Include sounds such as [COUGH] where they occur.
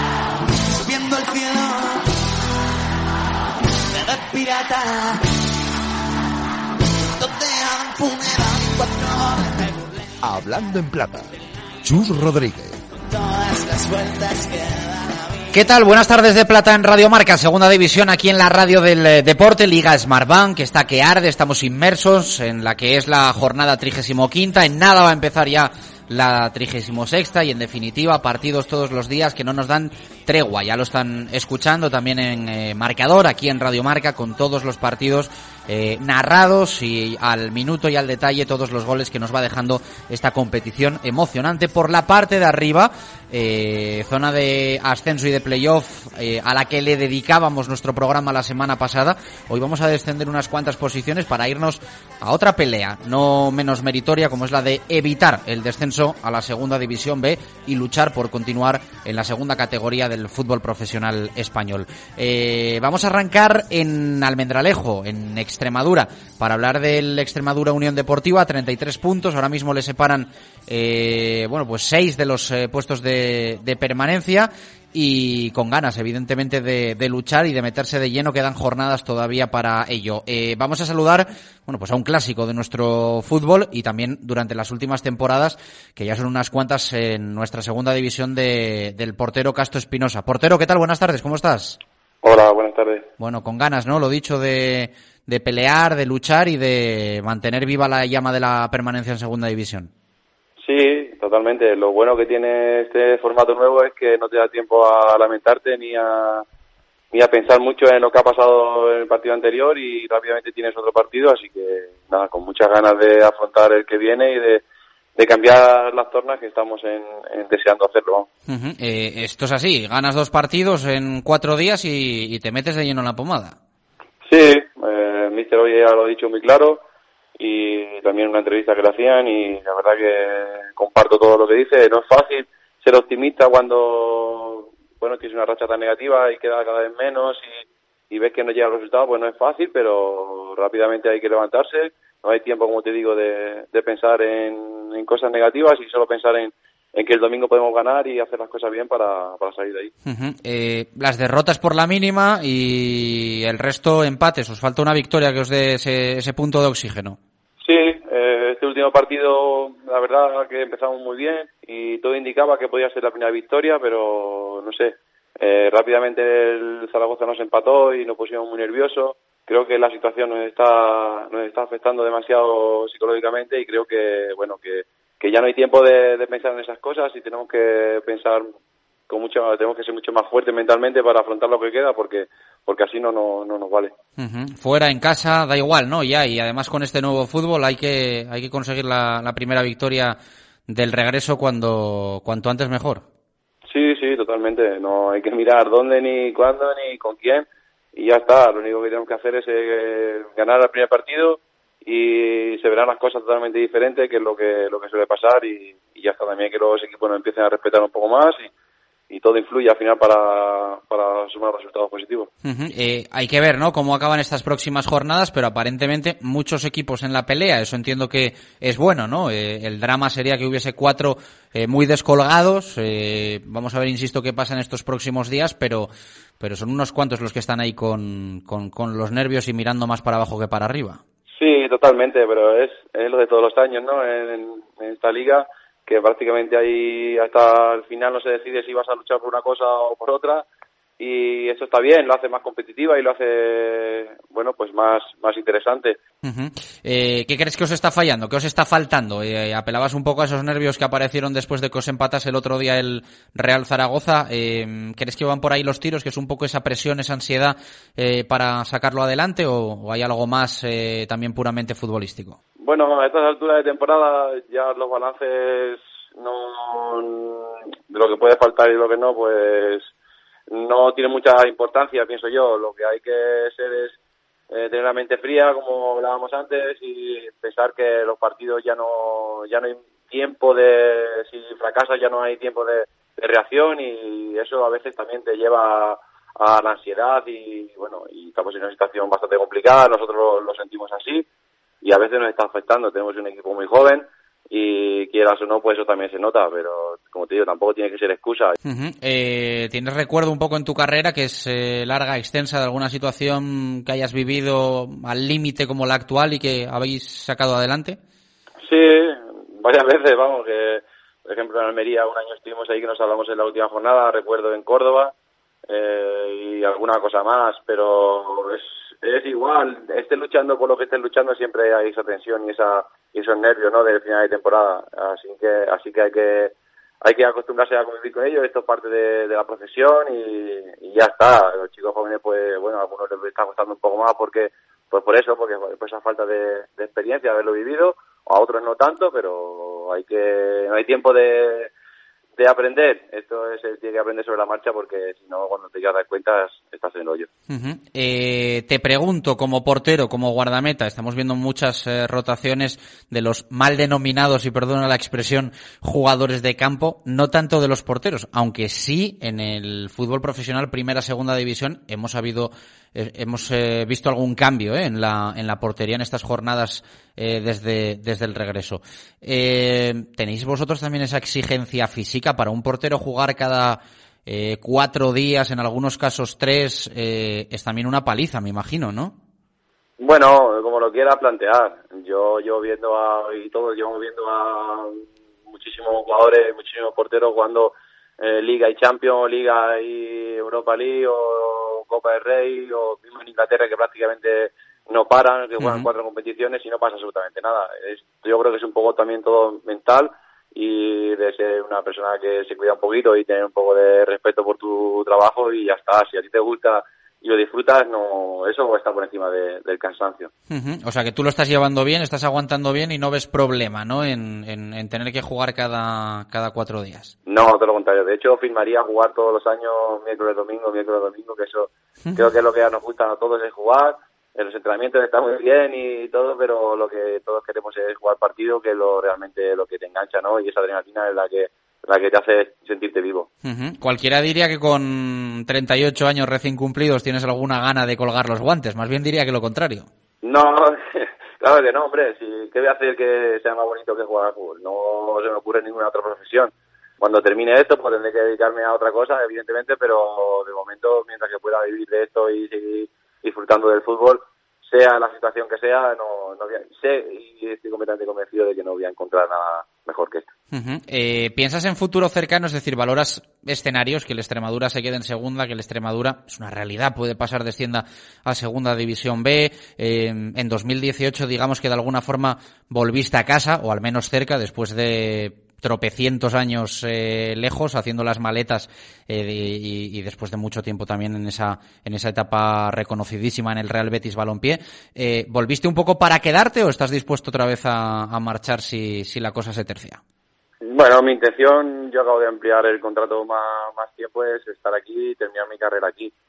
subiendo al cielo, de pirata, donde funeral cuatro me Hablando en plata. Chus Rodríguez. todas las vueltas que da la vida. ¿Qué tal? Buenas tardes de Plata en Radio Marca, segunda división aquí en la radio del eh, deporte, Liga Smartbank, que está que arde, estamos inmersos en la que es la jornada 35 en nada va a empezar ya la 36 y en definitiva partidos todos los días que no nos dan tregua, ya lo están escuchando también en eh, marcador aquí en Radio Marca con todos los partidos eh, narrados y al minuto y al detalle todos los goles que nos va dejando esta competición emocionante por la parte de arriba, eh, zona de ascenso y de playoff eh, a la que le dedicábamos nuestro programa la semana pasada. Hoy vamos a descender unas cuantas posiciones para irnos a otra pelea, no menos meritoria como es la de evitar el descenso a la segunda división B y luchar por continuar en la segunda categoría del fútbol profesional español. Eh, vamos a arrancar en Almendralejo, en Extremadura, para hablar del Extremadura Unión Deportiva, 33 puntos, ahora mismo le separan, eh, bueno, pues seis de los eh, puestos de, de permanencia y con ganas, evidentemente, de, de luchar y de meterse de lleno. Quedan jornadas todavía para ello. Eh, vamos a saludar, bueno, pues a un clásico de nuestro fútbol y también durante las últimas temporadas, que ya son unas cuantas en nuestra segunda división de, del portero Castro Espinosa. Portero, ¿qué tal? Buenas tardes, ¿cómo estás? Hola, buenas tardes. Bueno, con ganas, ¿no? Lo dicho de, de pelear, de luchar y de mantener viva la llama de la permanencia en segunda división. Sí, totalmente. Lo bueno que tiene este formato nuevo es que no te da tiempo a lamentarte ni a ni a pensar mucho en lo que ha pasado en el partido anterior y rápidamente tienes otro partido, así que nada, con muchas ganas de afrontar el que viene y de, de cambiar las tornas que estamos en, en deseando hacerlo. Eh, esto es así, ganas dos partidos en cuatro días y, y te metes de lleno en la pomada. Sí, eh, el Mister hoy ya lo ha dicho muy claro y también una entrevista que le hacían y la verdad que comparto todo lo que dice. No es fácil ser optimista cuando, bueno, tienes una racha tan negativa y queda cada vez menos y, ves que no llega el resultado, pues no es fácil, pero rápidamente hay que levantarse. No hay tiempo, como te digo, de, de pensar en, en cosas negativas y solo pensar en, en que el domingo podemos ganar y hacer las cosas bien para, para salir de ahí. Eh, las derrotas por la mínima y el resto empates. Os falta una victoria que os dé ese, ese punto de oxígeno. Sí, eh, este último partido, la verdad que empezamos muy bien y todo indicaba que podía ser la primera victoria, pero no sé, eh, rápidamente el Zaragoza nos empató y nos pusimos muy nerviosos. Creo que la situación nos está, nos está afectando demasiado psicológicamente y creo que, bueno, que, que ya no hay tiempo de, de pensar en esas cosas y tenemos que pensar con mucho, tenemos que ser mucho más fuertes mentalmente para afrontar lo que queda porque, porque así no, no, no nos vale. Fuera, en casa, da igual, ¿no? Ya, y además con este nuevo fútbol hay que, hay que conseguir la, la primera victoria del regreso cuando, cuanto antes mejor. Sí, sí, totalmente. No hay que mirar dónde, ni cuándo, ni con quién. Y ya está. Lo único que tenemos que hacer es eh, ganar el primer partido y se verán las cosas totalmente diferentes, que es lo que, lo que suele pasar. Y, y ya está. También que los equipos nos empiecen a respetar un poco más y, todo influye al final para, para sumar resultados positivos. Eh, hay que ver, ¿no? Cómo acaban estas próximas jornadas, pero aparentemente muchos equipos en la pelea. Eso entiendo que es bueno, ¿no? Eh, el drama sería que hubiese cuatro eh, muy descolgados. Eh, vamos a ver, insisto, qué pasa en estos próximos días, pero, pero son unos cuantos los que están ahí con, con, con los nervios y mirando más para abajo que para arriba. Sí, totalmente, pero es, es lo de todos los años, ¿no? En, en esta liga, que prácticamente ahí hasta el final no se decide si vas a luchar por una cosa o por otra, y eso está bien, lo hace más competitiva y lo hace, bueno, pues más, más interesante. Ujú. Eh, ¿Qué crees que os está fallando? ¿Qué os está faltando? Eh, apelabas un poco a esos nervios que aparecieron después de que os empatas el otro día el Real Zaragoza. Eh, ¿Crees que van por ahí los tiros? ¿Que es un poco esa presión, esa ansiedad eh, para sacarlo adelante? ¿O, o hay algo más eh, también puramente futbolístico? Bueno, a estas alturas de temporada ya los balances no de lo que puede faltar y lo que no, pues no tiene mucha importancia, pienso yo. Lo que hay que ser es eh, tener la mente fría, como hablábamos antes, y pensar que los partidos ya no ya no hay tiempo de si fracasas ya no hay tiempo de, reacción y eso a veces también te lleva a, la ansiedad y bueno y estamos en una situación bastante complicada nosotros lo sentimos así y a veces nos está afectando tenemos un equipo muy joven y quieras o no, pues eso también se nota, pero como te digo, tampoco tiene que ser excusa. Eh, ¿Tienes recuerdo un poco en tu carrera que es eh, larga, extensa, de alguna situación que hayas vivido al límite como la actual y que habéis sacado adelante? Sí, varias veces, vamos, que por ejemplo en Almería un año estuvimos ahí que nos hablamos en la última jornada, recuerdo en Córdoba eh, y alguna cosa más, pero es, es igual, estés luchando por lo que estés luchando siempre hay esa tensión y esa y esos nervios, ¿no? Del final de temporada, así que así que hay que hay que acostumbrarse a convivir con ellos, esto es parte de, la profesión y, ya está. Los chicos jóvenes, pues bueno, a algunos les está costando un poco más porque pues por eso, porque por esa falta de, experiencia, haberlo vivido, a otros no tanto, pero hay que no hay tiempo de, de aprender. Esto es, tiene que aprender sobre la marcha porque si no, cuando te das cuenta, estás en el hoyo. Ujú. Eh, te pregunto, como portero, como guardameta, estamos viendo muchas eh, rotaciones de los mal denominados, y perdona la expresión, jugadores de campo, no tanto de los porteros, aunque sí en el fútbol profesional, primera, segunda división, hemos habido, hemos eh, visto algún cambio eh, en la en la portería en estas jornadas eh, desde desde el regreso. Eh, ¿Tenéis vosotros también esa exigencia física para un portero jugar cada eh, cuatro días, en algunos casos tres, eh, es también una paliza, me imagino, ¿no? Bueno, como lo quiera plantear. Yo llevo viendo a, y todos llevamos viendo a muchísimos jugadores, muchísimos porteros jugando eh, Liga y Champions, Liga y Europa League o Copa del Rey o mismo en Inglaterra que prácticamente no paran, que juegan cuatro competiciones y no pasa absolutamente nada. Es- yo creo que es un poco también todo mental y de ser una persona que se cuida un poquito y tener un poco de respeto por tu trabajo y ya está. Si a ti te gusta y lo disfrutas, no eso está por encima de- del cansancio. Ujú. O sea que tú lo estás llevando bien, estás aguantando bien y no ves problema, ¿no? En, en- en tener que jugar cada, cada cuatro días. No, todo lo contrario. De hecho, firmaría jugar todos los años miércoles, domingo, miércoles, domingo, que eso creo que es lo que nos gusta a todos es jugar. En los entrenamientos está muy bien y todo, pero lo que todos queremos es jugar partido, que es lo realmente lo que te engancha, ¿no? Y esa adrenalina es la que la que te hace sentirte vivo. Cualquiera diría que con 38 años recién cumplidos tienes alguna gana de colgar los guantes, más bien diría que lo contrario. No, [LAUGHS] claro que no, hombre. Si, ¿Qué voy a hacer que sea más bonito que jugar al fútbol? No se me ocurre ninguna otra profesión. Cuando termine esto, pues tendré que dedicarme a otra cosa, evidentemente, pero de momento, mientras que pueda vivir de esto y seguir disfrutando del fútbol, sea la situación que sea, no, no sé y estoy completamente convencido de que no voy a encontrar nada mejor que esto. Eh, ¿Piensas en futuro cercano? Es decir, valoras escenarios, que el Extremadura se quede en segunda, que el Extremadura, es una realidad, puede pasar descienda a segunda división B. Eh, en 2018, digamos que de alguna forma volviste a casa, o al menos cerca, después de tropecientos años eh, lejos, haciendo las maletas eh, y, después de mucho tiempo también en esa, en esa etapa reconocidísima en el Real Betis Balompié. Eh, ¿Volviste un poco para quedarte o estás dispuesto otra vez a, a marchar si, si la cosa se tercia? Bueno, mi intención, yo acabo de ampliar el contrato más, más tiempo, es estar aquí y terminar mi carrera aquí.